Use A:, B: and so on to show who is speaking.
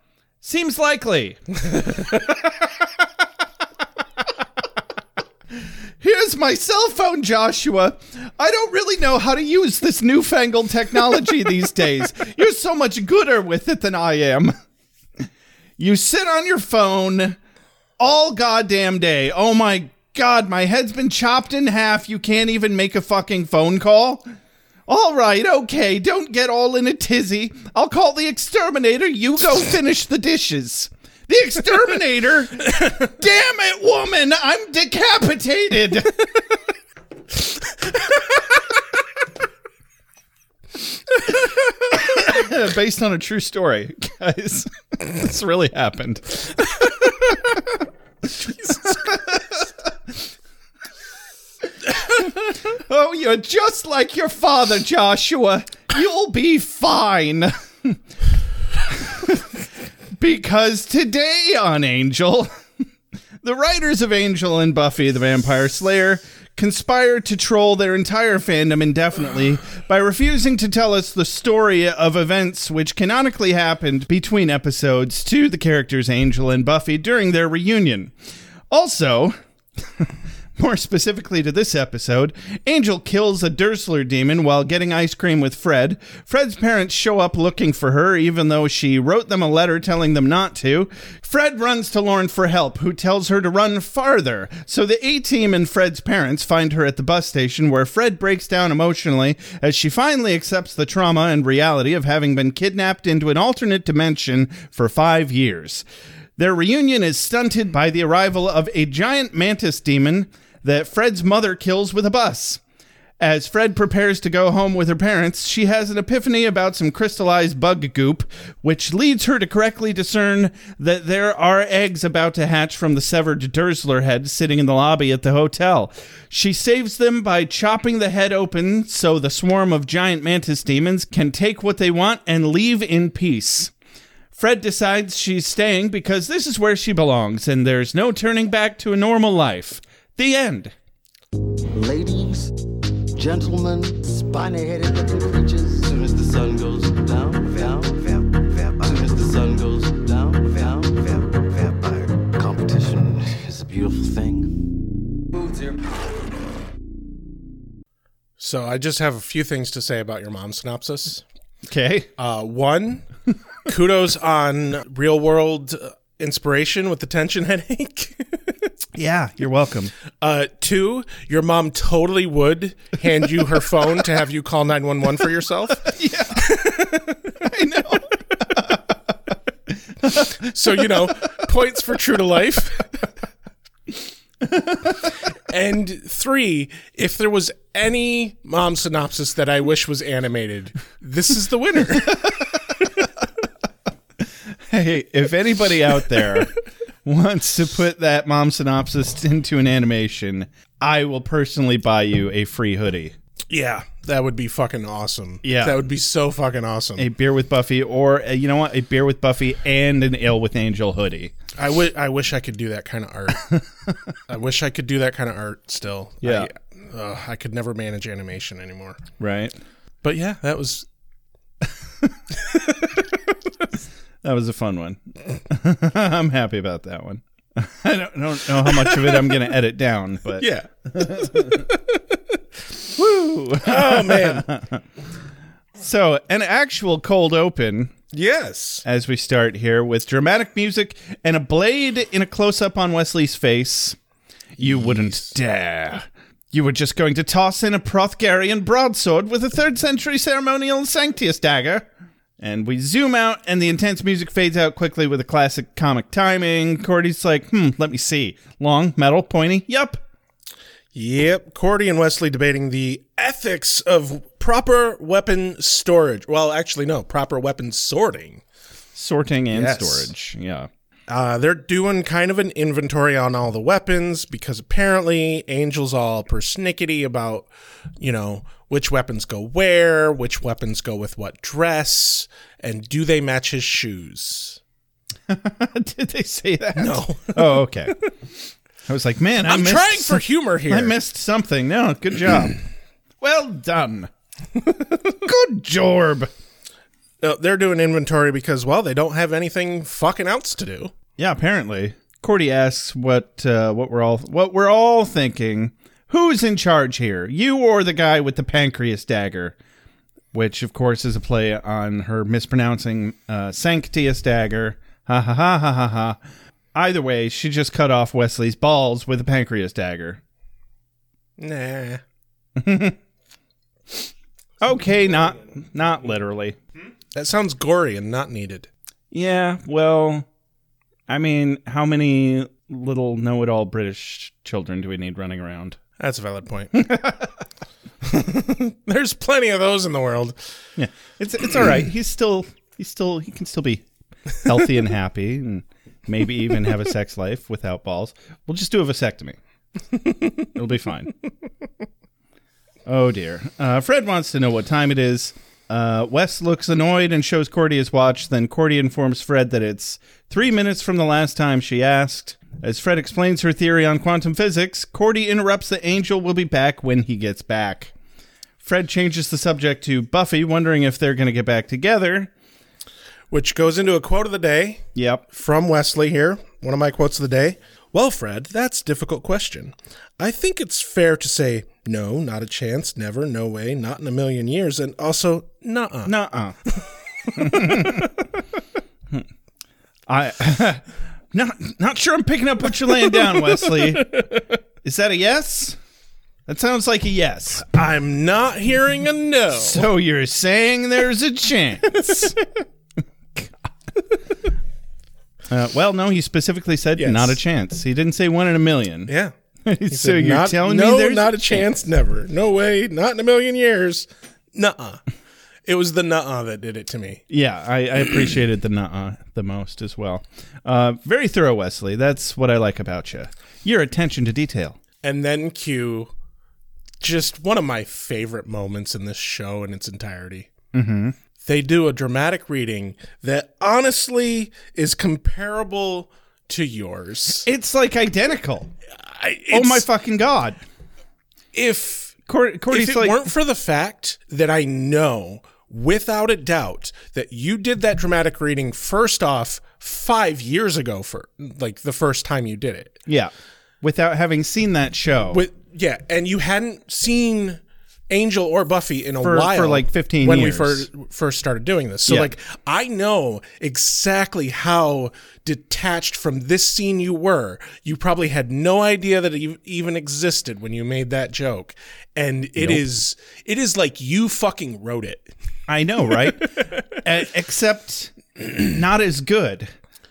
A: Seems likely. Here's my cell phone, Joshua. I don't really know how to use this newfangled technology these days. You're so much gooder with it than I am. You sit on your phone all goddamn day. Oh my god, my head's been chopped in half. You can't even make a fucking phone call. All right, okay, don't get all in a tizzy. I'll call the exterminator. You go finish the dishes. The exterminator? Damn it, woman, I'm decapitated. Based on a true story, guys. this really happened. Oh, you're just like your father, Joshua. You'll be fine. because today on Angel, the writers of Angel and Buffy the Vampire Slayer conspired to troll their entire fandom indefinitely by refusing to tell us the story of events which canonically happened between episodes to the characters Angel and Buffy during their reunion. Also, more specifically to this episode, Angel kills a Dursler demon while getting ice cream with Fred. Fred's parents show up looking for her, even though she wrote them a letter telling them not to. Fred runs to Lauren for help, who tells her to run farther. So the A team and Fred's parents find her at the bus station, where Fred breaks down emotionally as she finally accepts the trauma and reality of having been kidnapped into an alternate dimension for five years. Their reunion is stunted by the arrival of a giant mantis demon that Fred's mother kills with a bus. As Fred prepares to go home with her parents, she has an epiphany about some crystallized bug goop, which leads her to correctly discern that there are eggs about to hatch from the severed Dursler head sitting in the lobby at the hotel. She saves them by chopping the head open so the swarm of giant mantis demons can take what they want and leave in peace. Fred decides she's staying because this is where she belongs and there's no turning back to a normal life. The end.
B: Ladies, gentlemen, spiny headed looking creatures. Soon as the sun goes down, down, vamp, vampire. Soon as the sun goes down, down, vamp, vampire. Competition is a beautiful thing.
C: So I just have a few things to say about your mom synopsis.
A: Okay.
C: Uh, one, kudos on real world uh, inspiration with the tension headache.
A: Yeah, you're welcome.
C: Uh, two, your mom totally would hand you her phone to have you call 911 for yourself.
A: I know.
C: So, you know, points for true to life. and three, if there was any mom synopsis that I wish was animated, this is the winner.
A: Hey, if anybody out there wants to put that mom synopsis into an animation, I will personally buy you a free hoodie,
C: yeah, that would be fucking awesome.
A: Yeah.
C: That would be so fucking awesome.
A: a beer with Buffy, or uh you know what, a beer with Buffy and an ale with Angel hoodie.
C: I wi- I wish I could do that kind of art. I wish I could do that kind of art still.
A: Yeah.
C: I, ugh, I could never manage animation anymore.
A: Right.
C: But yeah, that was
A: That was a fun one. I'm happy about that one. I don't, don't know how much of it I'm going to edit down, but
C: yeah. Oh man.
A: So, an actual cold open
C: Yes.
A: as we start here with dramatic music and a blade in a close up on Wesley's face. You wouldn't dare. You were just going to toss in a Prothgarian broadsword with a third century ceremonial Sanctius dagger. And we zoom out, and the intense music fades out quickly with a classic comic timing. Cordy's like, hmm, let me see. Long, metal, pointy. Yup.
C: Yep. Cordy and Wesley debating the ethics of proper weapon storage. Well, actually no, proper weapon sorting.
A: Sorting and
C: Yes.
A: storage. Yeah.
C: Uh, they're doing kind of an inventory on all the weapons because apparently Angel's all persnickety about, you know, which weapons go where, which weapons go with what dress, and do they match his shoes?
A: Did they say that?
C: No.
A: Oh, okay. I was like, man, I
C: I'm
A: missed
C: trying for
A: some-
C: humor here.
A: I missed something. No, good job. well done. good job.
C: No, Uh, they're doing inventory because, well, they don't have anything fucking else to do.
A: Yeah, apparently. Cordy asks what uh, what we're all what we're all thinking. Who's in charge here? You or the guy with the pancreas dagger? Which of course is a play on her mispronouncing uh, sanctius dagger. Ha ha ha ha ha ha. Either way, she just cut off Wesley's balls with a pancreas dagger.
C: Nah.
A: Okay, not not literally.
C: That sounds gory and not needed.
A: Yeah, well, I mean, how many little know-it-all British children do we need running around?
C: That's a valid point. There's plenty of those in the world.
A: Yeah, it's it's all right. He's still he's still he can still be healthy and happy, and maybe even have a sex life without balls. We'll just do a vasectomy. It'll be fine. Oh dear. Uh, Fred wants to know what time it is. Uh, Wes looks annoyed and shows Cordy his watch. Then Cordy informs Fred that it's three minutes from the last time she asked. As Fred explains her theory on quantum physics, Cordy interrupts that Angel will be back when he gets back. Fred changes the subject to Buffy, wondering if they're going to get back together.
C: Which goes into a quote of the day
A: Yep.
C: from Wesley here, one of my quotes of the day. Well, Fred, that's a difficult question. I think it's fair to say no, not a chance, never, no way, not in a million years, and also nuh-uh.
A: Nuh uh. I. Not, not sure I'm picking up what you're laying down, Wesley. Is that a yes? That sounds like a yes.
C: I'm not hearing a no.
A: So you're saying there's a chance. Uh, well, no, he specifically said
C: Yes.
A: not a chance. He didn't say one in a million.
C: yeah.
A: so
C: Said
A: you're
C: not-
A: telling
C: no,
A: me there's
C: not a chance, never. No way, not in a million years. Nuh-uh. It was the nuh-uh that did it to me.
A: Yeah, I, I appreciated the nuh the most as well. Uh, very thorough, Wesley. That's what I like about you. Your attention to detail.
C: and then cue just one of my favorite moments in this show in its entirety. Mm-hmm. They do a dramatic reading that honestly is comparable to yours.
A: It's like identical.
C: I,
A: oh my
C: it's-
A: fucking god!
C: If
A: Cor- Cordy's
C: if it
A: like,
C: weren't for the fact that I know without a doubt that you did that dramatic reading first off five years ago for like the first time you did it.
A: yeah, without having seen that show.
C: With yeah, and you hadn't seen Angel or Buffy in a
A: For-
C: while
A: for, like, 15
C: when we
A: years.
C: first first started doing this. So
A: Yeah.
C: like I know exactly how detached from this scene you were. You probably had no idea that it ev- even existed when you made that joke, and it is it is like you fucking wrote it.
A: I know, right? E- except not as good.